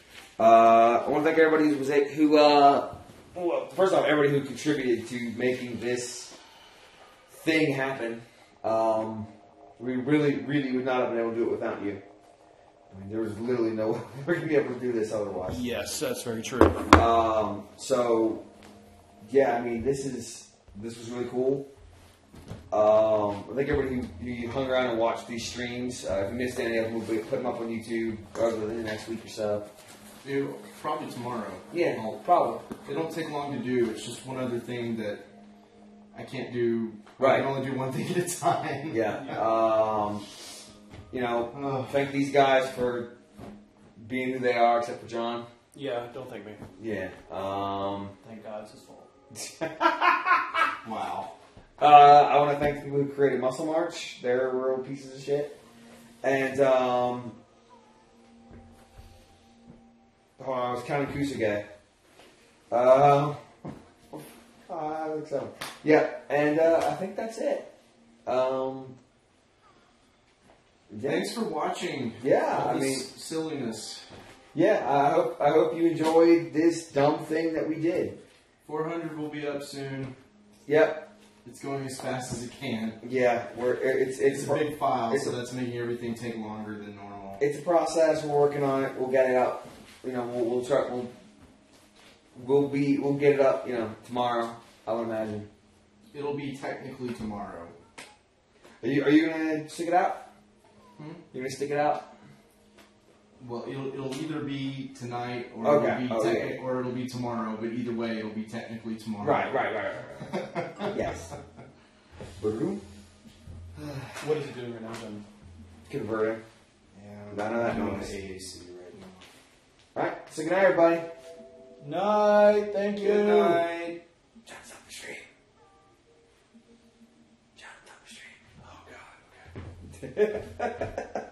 Uh, I want to thank everybody who was a, who. Uh, well, first off, everybody who contributed to making this thing happen. Um, we really, really would not have been able to do it without you. I mean, there was literally no way we're going to be able to do this otherwise. Yes, that's very true. Um, so, yeah, I mean, this is this was really cool. Um, I think everybody who, who hung around and watched these streams, uh, if you missed any of them, we'll put them up on YouTube over the next week or so. Ew, probably tomorrow. Yeah, Well, probably. They don't take long to do. It's just one other thing that I can't do. Right. I can only do one thing at a time. Yeah. Um, you know, Ugh. thank these guys for being who they are, except for John. Yeah, don't thank me. Yeah. Um, Thank God it's his fault. wow. uh, I want to thank the people who created Muscle March. They're real pieces of shit. And um, oh, I was counting. Um, five, six, seven. Yeah, and uh, I think that's it. Um. Thanks for watching. Yeah, I this mean- silliness. Yeah, I hope I hope you enjoyed this dumb thing that we did. 400 will be up soon. Yep. It's going as fast as it can. Yeah, we're it's it's It's a big file, so a- that's making everything take longer than normal. it's a process. We're working on it. We'll get it up. You know, we'll, we'll try. We'll we'll be we'll get it up. You know, tomorrow. I would imagine. It'll be technically tomorrow. Are you are you gonna stick it out? Hmm? You're gonna stick it out? Well, it'll, it'll either be tonight or Okay. it'll Oh, be yeah. techni- or it'll be tomorrow. But either way, it'll be technically tomorrow. right, right, right. right. yes. Boom. What is it doing right now, John? Converting. Yeah, I know that I'm doing noise. AAC right now. All right. So good night, everybody. Night. Thank you. Good night. John's on the stream. John's on the stream. Oh God. Okay.